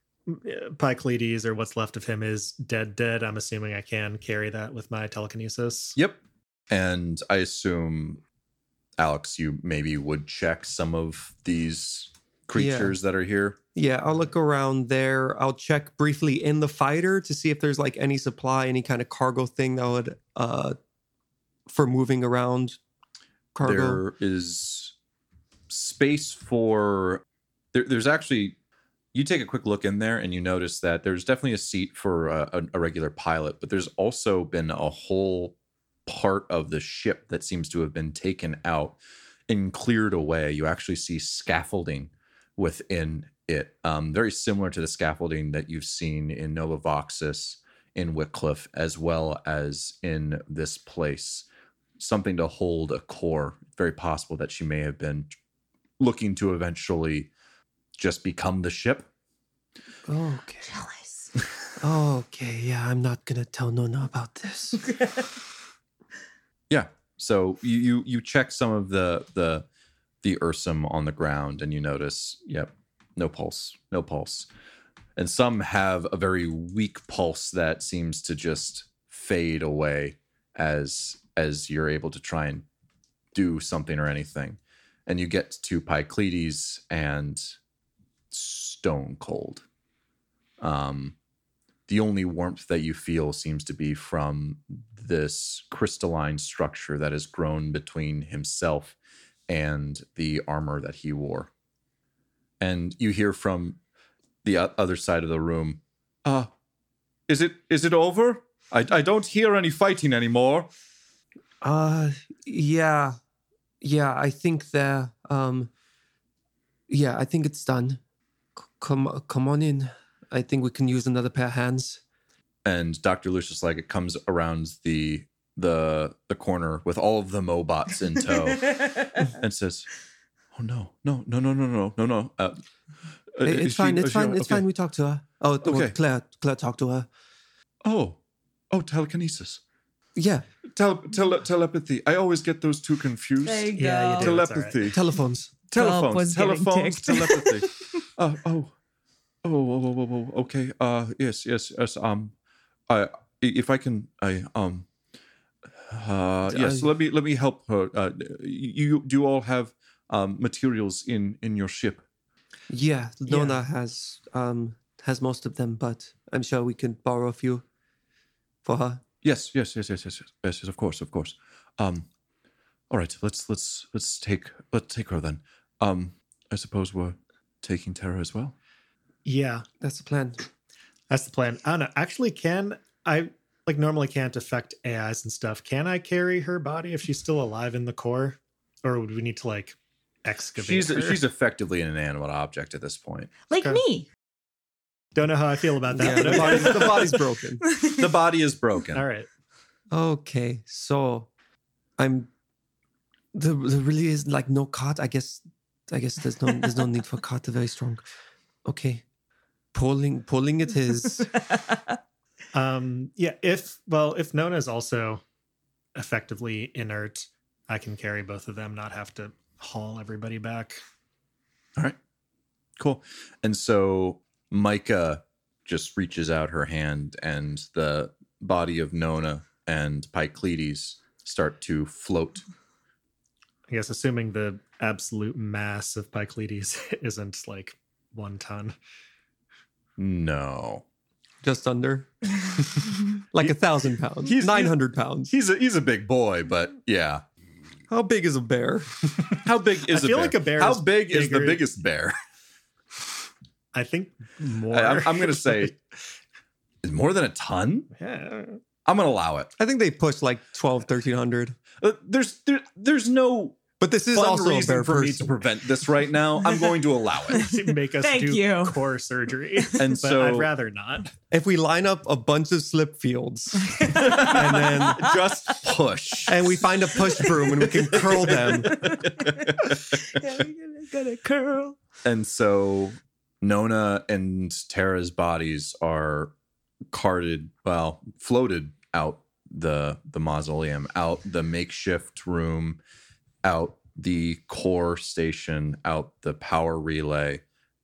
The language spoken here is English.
uh, Pycleides or what's left of him is dead, dead. I'm assuming I can carry that with my telekinesis. Yep. And I assume, Alex, you maybe would check some of these creatures that are here. Yeah, I'll look around there. I'll check briefly in the fighter to see if there's like any supply, any kind of cargo thing that would uh for moving around cargo. There is space for. There, there's actually. You take a quick look in there and you notice that there's definitely a seat for a, a, a regular pilot, but there's also been a whole part of the ship that seems to have been taken out and cleared away. You actually see scaffolding within it, um, very similar to the scaffolding that you've seen in Nova Voxis, in Wycliffe, as well as in this place. Something to hold a core. Very possible that she may have been looking to eventually just become the ship. Okay. Jealous. Okay, yeah, I'm not gonna tell Nona about this. So you you, you check some of the the the Ursum on the ground, and you notice, yep, no pulse, no pulse, and some have a very weak pulse that seems to just fade away as as you're able to try and do something or anything, and you get to Pycleides and Stone Cold. Um, the only warmth that you feel seems to be from this crystalline structure that has grown between himself and the armor that he wore. And you hear from the o- other side of the room, "Uh, is it is it over? I I don't hear any fighting anymore." Uh yeah. Yeah, I think the um yeah, I think it's done. C- come uh, come on in. I think we can use another pair of hands. And Dr. Lucius like it comes around the the the corner with all of the mobots in tow and says, "Oh no. No, no, no, no, no. No, no. Uh, uh, It- is it's she- fine, is it's she- fine, it's okay. fine. We talk to her. Oh, well, Okay. Claire Claire talked to her. Oh, oh, telekinesis, Yeah, Tele- tele- telepathy. I always get those two confused. There you Yeah, go. you do. it's all right. telepathy, telephones. Gulp was telephones, getting telephones, ticked. telepathy. uh, oh, oh, oh, oh, oh, oh, okay. Uh, yes, yes, yes. Um, I i- if I can, I um, uh, yes. I- let me let me help her. Uh, you do you all have um materials in in your ship? Yeah, Nona has um has most of them, but I'm sure we can borrow a few for her. Yes, yes, yes, yes, yes, yes, yes, yes, of course, of course. Um, all right, let's let's let's take let's take her then. Um, I suppose we're taking Tara as well. Yeah, That's the plan. that's the plan. I don't know. Actually, can I like normally can't affect AIs and stuff? Can I carry her body if she's still alive in the core, or would we need to like excavate? She's her? she's effectively an inanimate object at this point. Like Okay. me. don't know how I feel about that. Yeah, but the, body's, okay. the body's broken. The body is broken. All right. Okay, so I'm there, there really is like no cart. I guess I guess there's no there's no need for cart. They're very strong. Okay. Pulling pulling it is Um, yeah, if well, if Nona's also effectively inert, I can carry both of them, not have to haul everybody back. Cool. And so Micah just reaches out her hand, and the body of Nona and Pycleides start to float. I guess assuming the absolute mass of Pycleides isn't like one ton. No. just under like a thousand pounds, He's- nine hundred pounds. He's a he's a big boy, but yeah. How big is a bear? How big is I a feel bear? like a bear How is big is the bigger- biggest bear? I think more. I, am going to say more than a ton. Yeah. I'm going to allow it. I think they push like 12, 1300. Uh, there's there, there's no But this is fun also a reason bear for me to person. prevent this right now. I'm going to allow it. To make us Thank do you. core surgery. And but so I'd rather not. If we line up a bunch of slip fields and and then just push. and we find a push broom and we can curl them. gonna curl. And so Nona and Tara's bodies are carted, well, floated out the the mausoleum, out the makeshift room, out the core station, out the power relay,